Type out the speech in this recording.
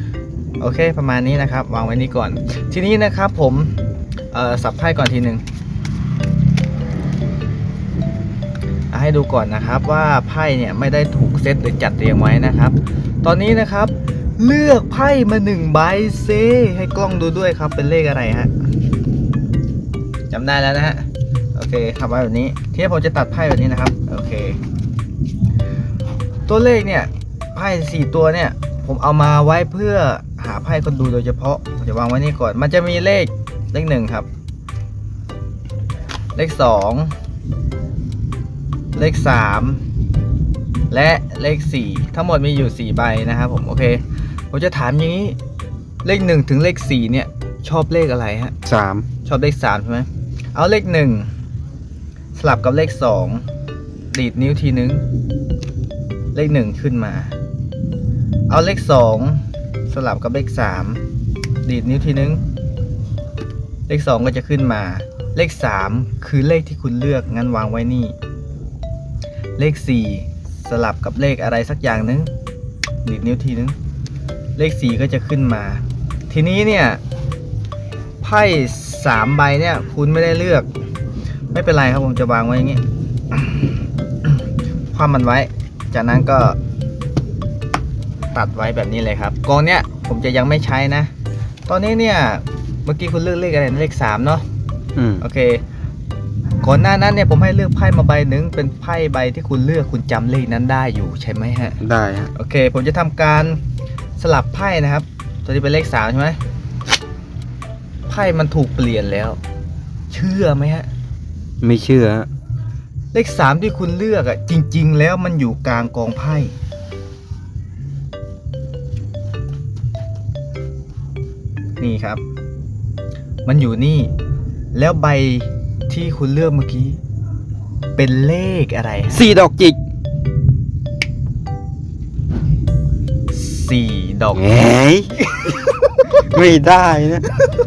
โอเค ประมาณนี้นะครับ วางไว้นี้ก่อน ทีนี้นะครับ ผมสับไพ่ก่อนทีหนึ่งให้ดูก่อนนะครับว่าไพ่เนี่ยไม่ได้ถูกเซตหรือจัดเรียงไว้นะครับ ตอนนี้นะครับ เลือกไพ่มาหนึ่งใบเซให้กล้องดูด้วยครับเป็นเลขอะไรฮะจำได้แล้วนะฮะ โอเคครับไว้แบบนี้ทีนี้ผมจะตัดไพ่แบบนี้นะครับ โอเค ตัวเลขเนี่ยไพ่สี่ตัวเนี่ย ผมเอามาไว้เพื่อหาไพ่คนดูโดยเฉพาะผมจะวางไว้นี่ก่อน มันจะมีเลขเลขหนึ่งครับ เลขสองเลขสามและเลขสี่ทั้งหมดมีอยู่สี่ใบนะครับผมโอเคผมจะถามอย่างนี้เลขหนึ่งถึงเลขสี่เนี่ย ชอบเลขอะไรฮะสามชอบเลขสามใช่ไหมเอาเลขหนึ่ง สลับกับเลขสองดีดนิ้วทีนึง เลขหนึ่งขึ้นมา เอาเลขสองสลับกับเลขสามดีดนิ้วทีนึง เลขสองก็จะขึ้นมา เลขสามคือเลขที่คุณเลือกงั้นวางไว้นี่ เลขสี่สลับกับเลขอะไรสักอย่างนึงดีดนิ้วทีนึง เลขสี่ก็จะขึ้นมา ทีนี้เนี่ยไพ่สามใบเนี่ยคุณไม่ได้เลือก ไม่เป็นไรครับผมจะวางไว้อย่างนี้คว่ำมันไว้ จากนั้นก็ตัดไว้แบบนี้เลยครับกองเนี้ยผมจะยังไม่ใช้นะ ตอนนี้เนี่ยเมื่อกี้คุณเลือกเลขอะไรนะเลขสามเนาะอืมโอเคก่อนหน้านั้นเนี่ยผมให้เลือกไพ่มาใบหนึ่งเป็นไพ่ใบที่คุณเลือกคุณจำเลขนั้นได้อยู่ใช่ไหมฮะ ได้ฮะโอเค ผมจะทำการสลับไพ่นะครับตัวนี้เป็นเลขสามใช่ไหมไพ่มันถูกเปลี่ยนแล้ว เชื่อไหมฮะ ไม่เชื่อฮะเลขสามที่คุณเลือกอะจริง ๆ แล้วมันอยู่กลางกองไพ่นี่ครับ มันอยู่นี่ แล้วใบที่คุณเลือกเมื่อกี้ เป็นเลขอะไรฮะสี่ดอกจิกสี่ดอกแหมไม่ได้นะ